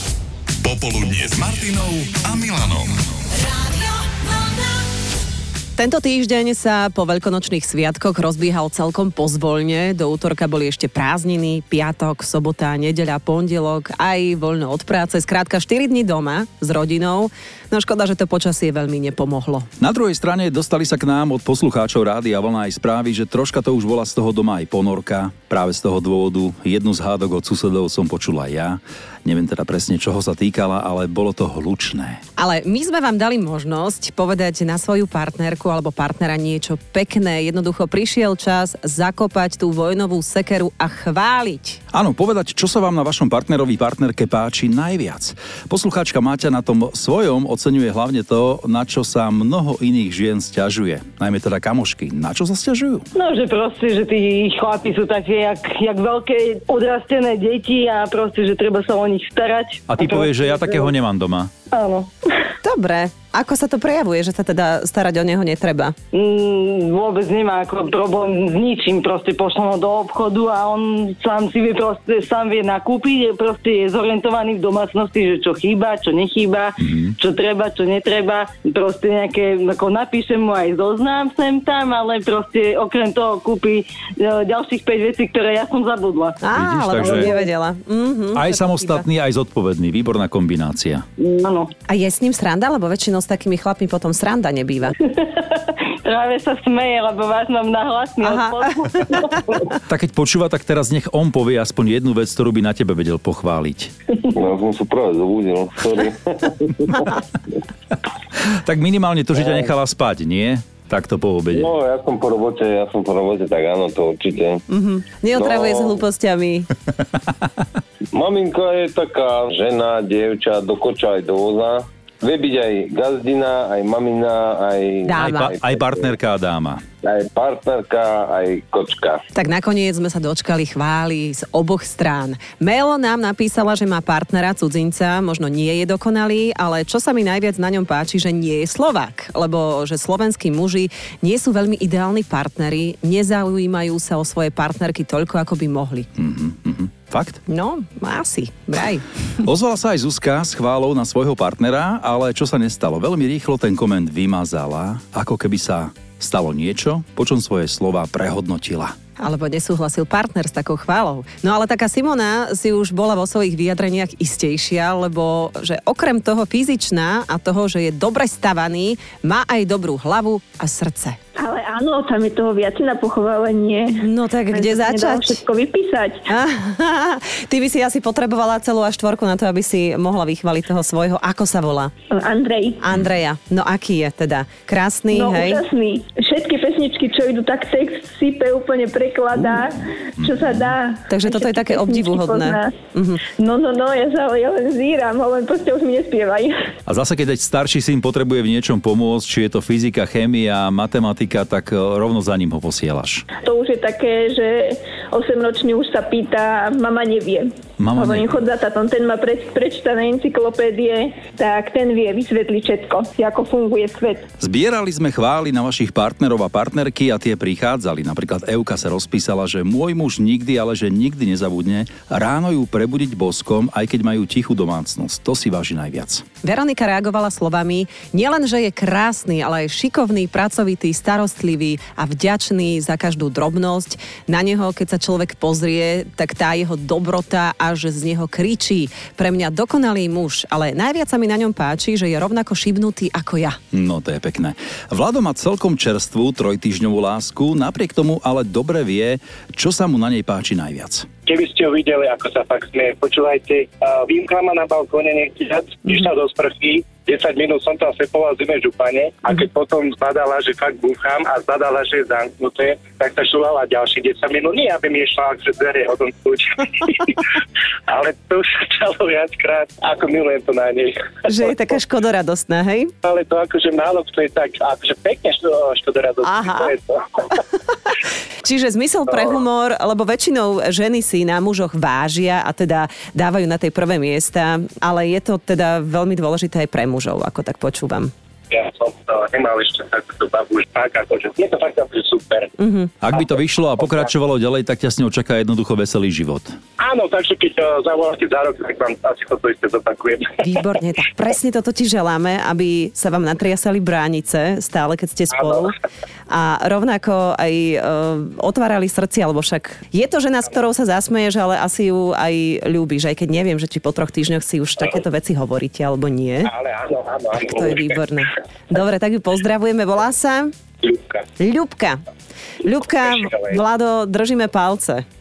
Popoludnie s Martinou a Milanom. Tento týždeň sa po veľkonočných sviatkoch rozbiehal celkom pozvolne. Do útorka boli ešte prázdniny, piatok, sobota, nedeľa, pondelok, aj voľno od práce. Skrátka 4 dní doma s rodinou. No škoda, že to počasie veľmi nepomohlo. Na druhej strane dostali sa k nám od poslucháčov rády a vlna aj správy, že troška to už bola z toho doma aj ponorka. Práve z toho dôvodu jednu z hádok od susedov som počula ja. Neviem teda presne, čoho sa týkala, ale bolo to hlučné. Ale my sme vám dali možnosť povedať na svoju partnerku alebo partnera niečo pekné. Jednoducho prišiel čas zakopať tú vojnovú sekeru a chváliť. Áno, povedať, čo sa vám na vašom partnerovi, partnerke páči najviac. Poslucháčka Máťa na tom svojom oceňuje hlavne to, na čo sa mnoho iných žien stiažuje. Najmä teda kamošky. Na čo sa stiažujú? No, že proste, že tí chlapi sú také, jak, jak veľké odrastené deti a proste, že treba sa o nich starať. A ty povieš, že ja takého nemám doma. Áno. Dobre, ako sa to prejavuje, že sa teda starať o neho netreba? Mm, vôbec nemá ako problém s ničím, proste pošlem ho do obchodu a on sám si vie proste, sám vie nakúpiť, je proste je zorientovaný v domácnosti, že čo chýba, čo nechýba, mm. čo treba, čo netreba, proste nejaké, ako napíšem mu aj zoznám sem tam, ale proste okrem toho kúpi e, ďalších 5 vecí, ktoré ja som zabudla. Á, Vidíš, ale takže- takže... nevedela. Mhm, Aj že to samostatný, aj zodpovedný. Výborná kombinácia. Áno. chýba. A je s ním sranda, lebo väčšinou s takými chlapmi potom sranda nebýva. Práve sa smeje, lebo vás mám nahlasný Aha. Tak keď počúva, tak teraz nech on povie aspoň jednu vec, ktorú by na tebe vedel pochváliť. No, ja som sa práve zobudil, sorry. Tak minimálne to, že ťa nechala spať, nie? Takto po obede. No, ja som po robote, ja som po robote, tak áno, to určite. Neotravuje s No. hlúpostiami. Maminka je taká žena, dievča, dokoča aj do voza. Vie byť aj gazdina, aj mamina, aj, Dáma. Aj, pa- aj partnerka a dáma. aj partnerka, aj kočka. Tak nakoniec sme sa dočkali chvály z oboch strán. Melo nám napísala, že má partnera cudzinca, možno nie je dokonalý, ale čo sa mi najviac na ňom páči, že nie je Slovák, lebo že slovenskí muži nie sú veľmi ideálni partneri, nezaujímajú sa o svoje partnerky toľko, ako by mohli. Fakt? No, asi, vraj. Ozvala sa aj Zuzka s chválou na svojho partnera, ale čo sa nestalo? Veľmi rýchlo ten koment vymazala, ako keby sa stalo niečo, po čom svoje slova prehodnotila. Alebo nesúhlasil partner s takou chválou. No ale taká Simona si už bola vo svojich vyjadreniach istejšia, lebo že okrem toho fyzičná a toho, že je dobre stavaný, má aj dobrú hlavu a srdce. Ale áno, tam je toho viac na pochovávanie. No tak kde Sa nedá začať? všetko vypísať. Aha, ty by si asi potrebovala celú až štvorku na to, aby si mohla vychvaliť toho svojho, ako sa volá. Andrej. Andreja. No aký je teda? Krásny, No, hej? úžasný. Všetky pesničky, čo idú, tak text sype úplne prekladá, Mm. čo sa dá. Takže toto je Všetky také pesničky obdivuhodné. pozná. Mhm. No, no, no, ja sa ja len zíram, hovorím, proste už mi nespievaj. A zase, keď aj starší syn potrebuje v niečom pomôcť, či je to fyzika, chémia, matematika, tak e, rovno za ním ho posielaš. To už je také, že 8-ročný už sa pýta, mama nevie. Mama Hovorím, nevie. chod za tatom, ten má pre, prečítané encyklopédie, tak ten vie vysvetliť všetko, ako funguje svet. Zbierali sme chvály na vašich partnerov a partnerky a tie prichádzali. Napríklad Euka sa rozpísala, že môj muž nikdy, ale že nikdy nezabudne ráno ju prebudiť boskom, aj keď majú tichú domácnosť. To si váži najviac. Veronika reagovala slovami, nielen, že je krásny, ale aj šikovný, pracovitý, starostlivý a vďačný za každú drobnosť. Na neho, keď sa človek pozrie, tak tá jeho dobrota až z neho kričí. Pre mňa dokonalý muž, ale najviac sa mi na ňom páči, že je rovnako šibnutý ako ja. No to je pekné. Vlado má celkom čerstvú trojtýždňovú lásku, napriek tomu ale dobre vie, čo sa mu na nej páči najviac. keby ste ho videli, ako sa fakt smeje. Počúvajte, uh, výmkla ma na balkóne nechťac, Mhm. išla do sprchy, 10 minút som tam sepoval zime župane a Mhm. keď potom zbadala, že fakt búcham a zbadala, že je zamknuté, tak sa šulala ďalšie 10 minút. Nie, aby mi išla, že dvere odomknúť. Ale to už sa stalo viackrát, ako milujem to na nej. Že je taká škodoradostná, hej? Ale to akože málo kto je tak, akože pekne što, što doradosť. Aha. To je to. Čiže zmysel pre humor, lebo väčšinou ženy si na mužoch vážia a teda dávajú na tej prvé miesta, ale je to teda veľmi dôležité aj pre mužov, ako tak počúvam. ja som to nemal ešte takúto babu už tak, akože je to fakt akože super. Mm-hmm. Ak by to vyšlo a pokračovalo ďalej, tak ťa s ňou čaká jednoducho veselý život. Áno, takže keď uh, zavoláte za rok, tak vám asi toto isté zopakujem. Výborne, tak presne toto ti želáme, aby sa vám natriasali bránice stále, keď ste spolu. A rovnako aj e, otvárali srdci, alebo však je to žena, s ktorou sa zasmeješ, ale asi ju aj ľúbiš, aj keď neviem, že či po troch týždňoch si už takéto veci hovoríte, alebo nie. Ale áno, áno, áno. To je výborné. Dobre, tak ju pozdravujeme, volá sa Ľubka. Ľubka. Ľubka, Vlado, držíme palce.